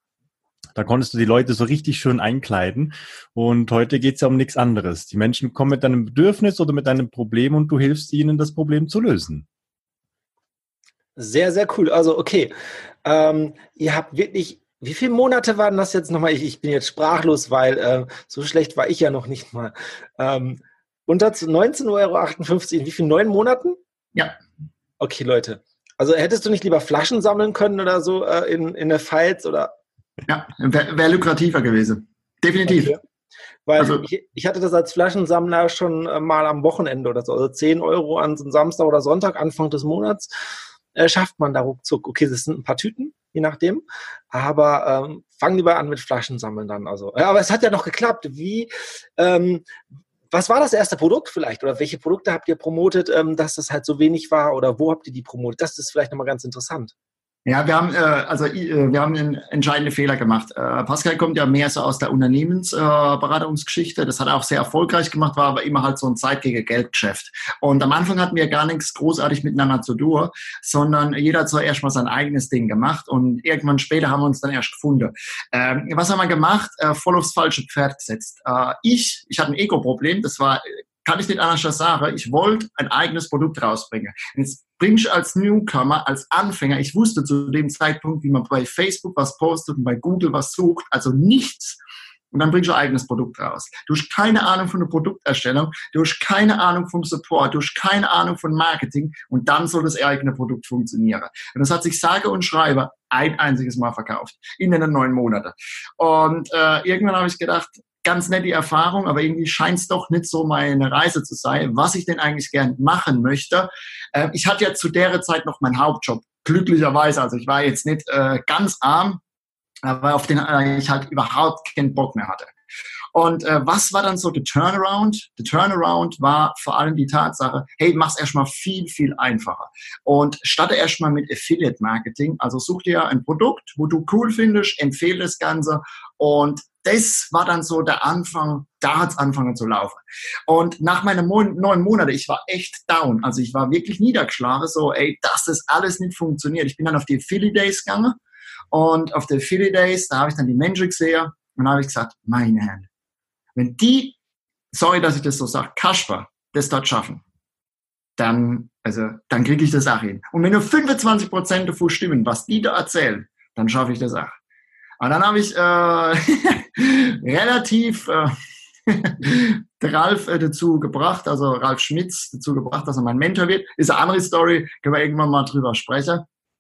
Da konntest du die Leute so richtig schön einkleiden. Und heute geht es ja um nichts anderes. Die Menschen kommen mit einem Bedürfnis oder mit einem Problem und du hilfst ihnen, das Problem zu lösen. Sehr, sehr cool. Also, okay. Ähm, ihr habt wirklich, wie viele Monate waren das jetzt nochmal? Ich, ich bin jetzt sprachlos, weil äh, so schlecht war ich ja noch nicht mal. Ähm, unter 19,58 Euro in wie vielen? Neun Monaten? Ja. Okay, Leute. Also hättest du nicht lieber Flaschen sammeln können oder so äh, in, in der Pfalz oder? Ja, wäre wär lukrativer gewesen. Definitiv. Okay. Weil also, ich, ich, hatte das als Flaschensammler schon äh, mal am Wochenende oder so. Also 10 Euro an so Samstag oder Sonntag, Anfang des Monats, äh, schafft man da ruckzuck. Okay, das sind ein paar Tüten, je nachdem. Aber ähm, fang lieber an mit Flaschensammeln dann. Also, ja, aber es hat ja noch geklappt. Wie, ähm, was war das erste Produkt vielleicht oder welche Produkte habt ihr promotet, ähm, dass das halt so wenig war oder wo habt ihr die promotet? Das ist vielleicht nochmal ganz interessant. Ja, wir haben äh, also äh, wir haben einen entscheidenden Fehler gemacht. Äh, Pascal kommt ja mehr so aus der Unternehmensberatungsgeschichte. Äh, das hat er auch sehr erfolgreich gemacht, war aber immer halt so ein Zeit gegen Geldgeschäft. Und am Anfang hatten wir gar nichts großartig miteinander zu tun, sondern jeder hat so erstmal sein eigenes Ding gemacht und irgendwann später haben wir uns dann erst gefunden. Ähm, was haben wir gemacht? Äh, voll aufs falsche Pferd gesetzt. Äh, ich, ich hatte ein Ego-Problem. Das war kann ich nicht anders sagen, ich wollte ein eigenes Produkt rausbringen. Jetzt bringst du als Newcomer, als Anfänger, ich wusste zu dem Zeitpunkt, wie man bei Facebook was postet und bei Google was sucht, also nichts. Und dann bringst du ein eigenes Produkt raus. Du hast keine Ahnung von der Produkterstellung, du hast keine Ahnung vom Support, du hast keine Ahnung von Marketing und dann soll das eigene Produkt funktionieren. Und das hat sich sage und schreibe ein einziges Mal verkauft in den neun Monaten. Und äh, irgendwann habe ich gedacht, ganz nette Erfahrung, aber irgendwie scheint es doch nicht so meine Reise zu sein, was ich denn eigentlich gern machen möchte. Äh, ich hatte ja zu der Zeit noch meinen Hauptjob, glücklicherweise. Also ich war jetzt nicht äh, ganz arm, aber auf den äh, ich halt überhaupt keinen Bock mehr hatte. Und äh, was war dann so der Turnaround? Der Turnaround war vor allem die Tatsache, hey, mach's erstmal viel, viel einfacher. Und starte erstmal mit Affiliate Marketing. Also such dir ein Produkt, wo du cool findest, empfehle das Ganze und das war dann so der Anfang, da hat's angefangen zu laufen. Und nach meinen neun Monaten, ich war echt down. Also ich war wirklich niedergeschlagen, so, ey, dass das alles nicht funktioniert. Ich bin dann auf die Philly Days gegangen und auf der Philly Days, da habe ich dann die Menschen gesehen und da habe ich gesagt, meine Herren, wenn die, sorry, dass ich das so sage, Kasper, das dort schaffen, dann, also, dann kriege ich das auch hin. Und wenn nur 25 Prozent davon stimmen, was die da erzählen, dann schaffe ich das auch. Und dann habe ich äh, relativ äh, Ralf äh, dazu gebracht, also Ralf Schmitz dazu gebracht, dass er mein Mentor wird. Ist eine andere Story, können wir irgendwann mal drüber sprechen.